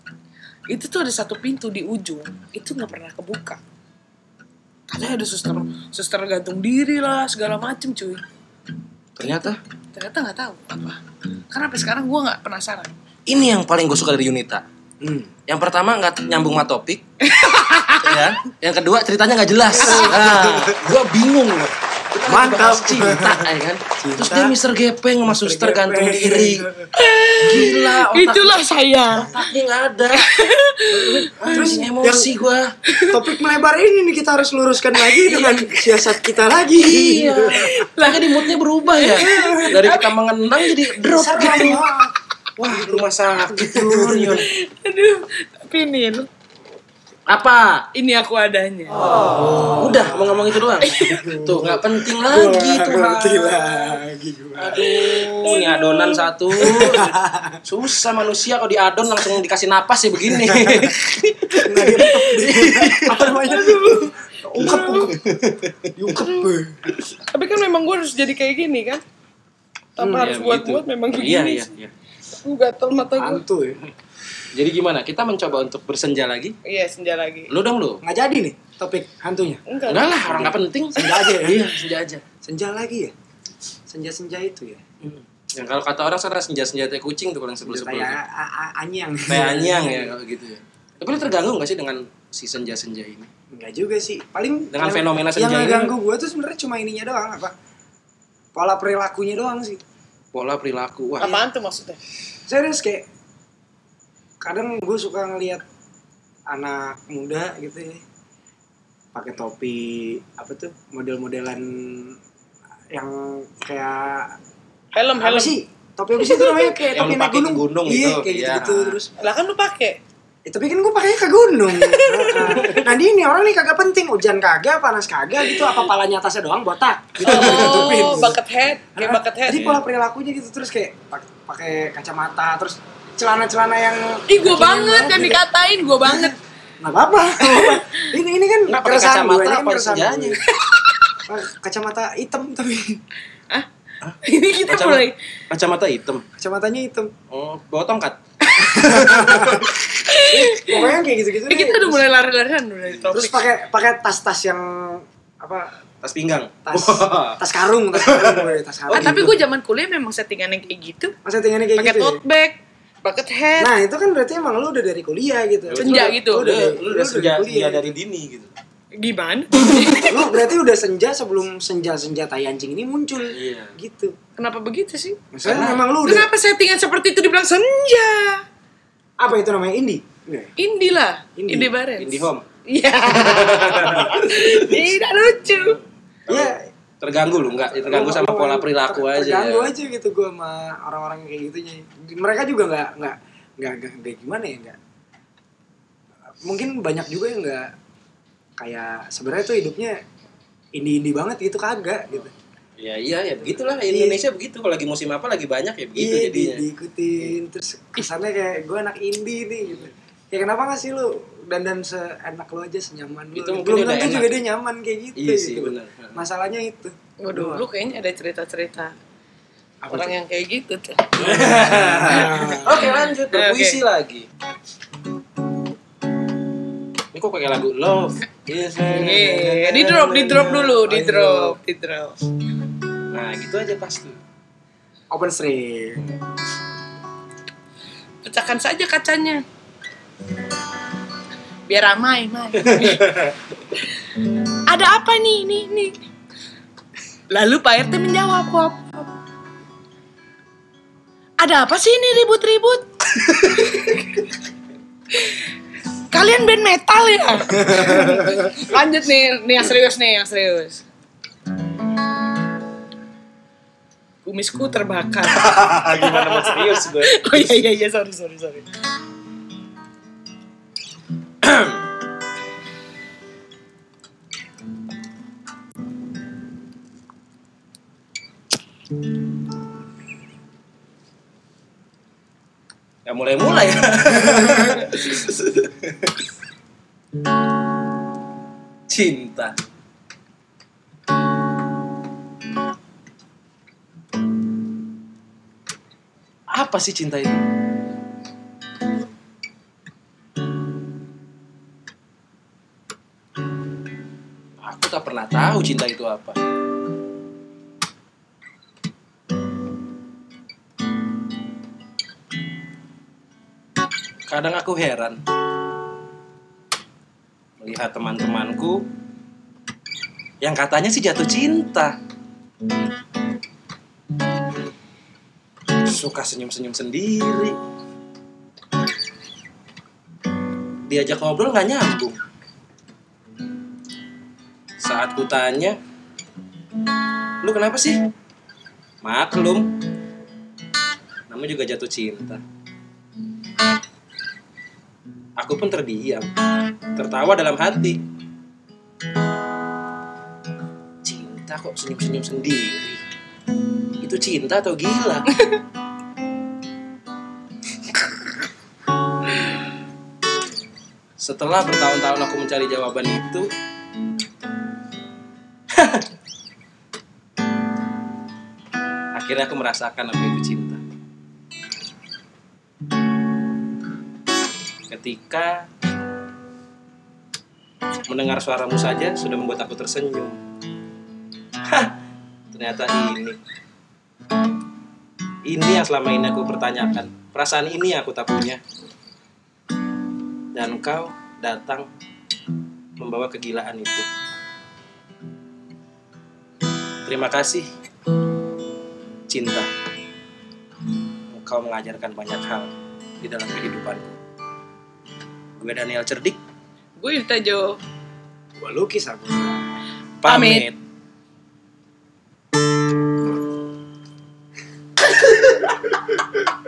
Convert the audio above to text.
itu tuh ada satu pintu di ujung itu nggak pernah kebuka katanya ada suster suster gantung diri lah segala macem cuy Ternyata ternyata nggak tahu apa karena sampai sekarang gue nggak penasaran ini yang paling gue suka dari Yunita. Hmm. Yang pertama nggak nyambung sama topik, ya. Yang kedua ceritanya nggak jelas. Nah, gue bingung loh. Kita lagi Mantap. bahas cinta, ya kan? Terus dia Mister Gepeng sama suster gantung diri. Gila, otak itulah saya otaknya nggak ada. Terus emosi gue. Topik melebar ini nih kita harus luruskan lagi Iya. dengan siasat kita lagi. Iya. Lagi di moodnya berubah ya. Dari kita mengenang jadi drop gitu. Serem. Wah. Wah, rumah sakit lu, Yun. aduh tapi Nil Apa? ini aku adanya Udah, mau ngomong itu doang. Tuh, nggak penting lagi tuh. Ngerti lagi gua. Aduh, ini adonan satu. Susah manusia kalau diadon langsung dikasih napas ya begini. Iya, Nah, dia tetep di- apa namanya? Ungkep, ungkep. Diungkep. tapi kan memang gue harus jadi kayak gini kan tanpa harus Ya, buat-buat gitu. memang begini Iya, iya, iya. Gua gatel mata gue Hantu ya. Jadi gimana? Kita mencoba untuk bersenja lagi. iya senja lagi Lu dong lu. Nggak jadi nih topik hantunya. enggak Enggak lah, orang nggak penting. Senja aja ya. Iya, senja aja. Senja lagi ya. Senja-senja itu ya. Hmm. Yang kalau kata orang sekarang senja-senja teh kucing tuh kalau yang Senja sebelum-sebelum. tai tuh. a- a- a- anyang. Teh anyang ya kalau gitu ya. Tapi lu terganggu gak sih dengan si senja-senja ini? Enggak juga sih. Paling Dengan yang- fenomena senja Yang ini. ganggu gue tuh sebenarnya cuma ininya doang apa? Pola perilakunya doang sih. Pola perilaku. Wah, apaan tuh maksudnya Serius kayak kadang gue suka ngelihat anak muda gitu ya pakai topi apa tuh model-modelan yang kayak helm apa helm sih topi apa sih itu namanya kayak Yang topi lu naik pakai ke gunung, gunung iya gitu. kayak Iya. gitu, terus lah kan lu pakai Eh, tapi kan gue pakainya ke gunung. Heeh. nah dia ini orang nih kagak penting, hujan kagak, panas kagak gitu, apa palanya atasnya doang botak. Gitu ditutupin. Oh, bucket head, kayak Heeh. bucket head. Ah, Iya. Jadi pola perilakunya gitu terus kayak pak- pakai kacamata, terus celana-celana yang Ih, gue banget yang kan dikatain, gue banget. Nggak apa-apa. nggak apa-apa. ini ini kan Nggak pakai keresahan kacamata gue, ini kan apa keresahan senjanya? gue. Ah, kacamata hitam tapi Ah, Ah, Ini kita Kacamata. mulai. Kacamata hitam. kacamatanya hitam. Oh, bawa tongkat. Pokoknya kayak gitu-gitu. Ini deh. Eh, kita udah mulai lari-larian udah dari Terus topik. pakai pakai tas-tas yang apa Tas pinggang. tas Wah. tas karung tas karung gue, tas Ah, karung. tapi gitu. gue zaman kuliah memang settingannya kayak gitu. Masa tinggalnya kayak Pakai Oh, gitu. ya? tote bag, bucket head. Nah itu kan berarti emang lu udah dari kuliah gitu. Senja Lu- gitu. Lu udah, Udah, dari- lu udah senja, senja kuliah. dari dini gitu. Gimana? Lu berarti udah senja sebelum senja-senja tai anjing ini muncul. Iya. Gitu. Kenapa begitu sih? Maksudnya Karena- memang lu udah Kenapa settingan seperti itu dibilang senja? apa itu namanya indie? Iya. Indi lah, Indi. Indi Barens. Indie home. Iya. Tidak lucu. Iya. Terganggu lu enggak? Terganggu sama Lu- pola lu- perilaku ter- aja. Terganggu ya. aja gitu gua sama orang-orang yang kayak gitunya. Mereka juga nggak nggak nggak nggak nggak gimana ya nggak. Mungkin banyak juga yang nggak kayak sebenarnya tuh hidupnya indie-indie banget gitu kagak gitu. Ya iya ya begitulah Indonesia begitu kalau lagi musim apa lagi banyak ya begitu iya, di, jadinya. diikutin terus kesannya kayak gue anak indie nih gitu ya kenapa gak sih lu dandan seenak lu aja senyaman lu Itu mungkin belum udah tentu enak. juga dia nyaman kayak gitu Iya sih, gitu. benar. masalahnya itu Waduh, lu kayaknya ada cerita-cerita Apa orang tuh? yang kayak gitu tuh. Oke lanjut Eh, Oke, berpuisi lagi. Ini kok pakai lagu Love is Iya, di drop, di drop dulu, di drop, di drop. Nah gitu aja pasti. open string Pecahkan saja kacanya. Biar ramai, Mai. ada apa nih, nih, nih? Lalu Pak RT menjawab, Wap. Ada apa sih ini ribut-ribut? Kalian band metal ya? Lanjut nih, nih yang serius nih, yang serius. Kumisku terbakar. Gimana mau serius gue? Oh iya iya iya sorry sorry sorry. Ya mulai mulai. Cinta. Apa sih cinta itu? Aku tak pernah tahu cinta itu apa. Kadang aku heran melihat teman-temanku yang katanya sih jatuh cinta. Suka senyum-senyum sendiri. Diajak ngobrol nggak nyambung. Saat ku tanya, lu kenapa sih? Maklum, namun juga jatuh cinta. Aku pun terdiam, tertawa dalam hati. Cinta kok senyum-senyum sendiri. Itu cinta atau gila? Setelah bertahun-tahun aku mencari jawaban itu, akhirnya aku merasakan apa itu cinta. ketika mendengar suaramu saja sudah membuat aku tersenyum. Hah, ternyata ini. Ini yang selama ini aku pertanyakan. Perasaan ini yang aku tak punya. Dan kau datang membawa kegilaan itu. Terima kasih, cinta. Engkau mengajarkan banyak hal di dalam kehidupanku. Gue Daniel Cerdik, Gue Irta Jo. gue lukis aku pamit. Pamit.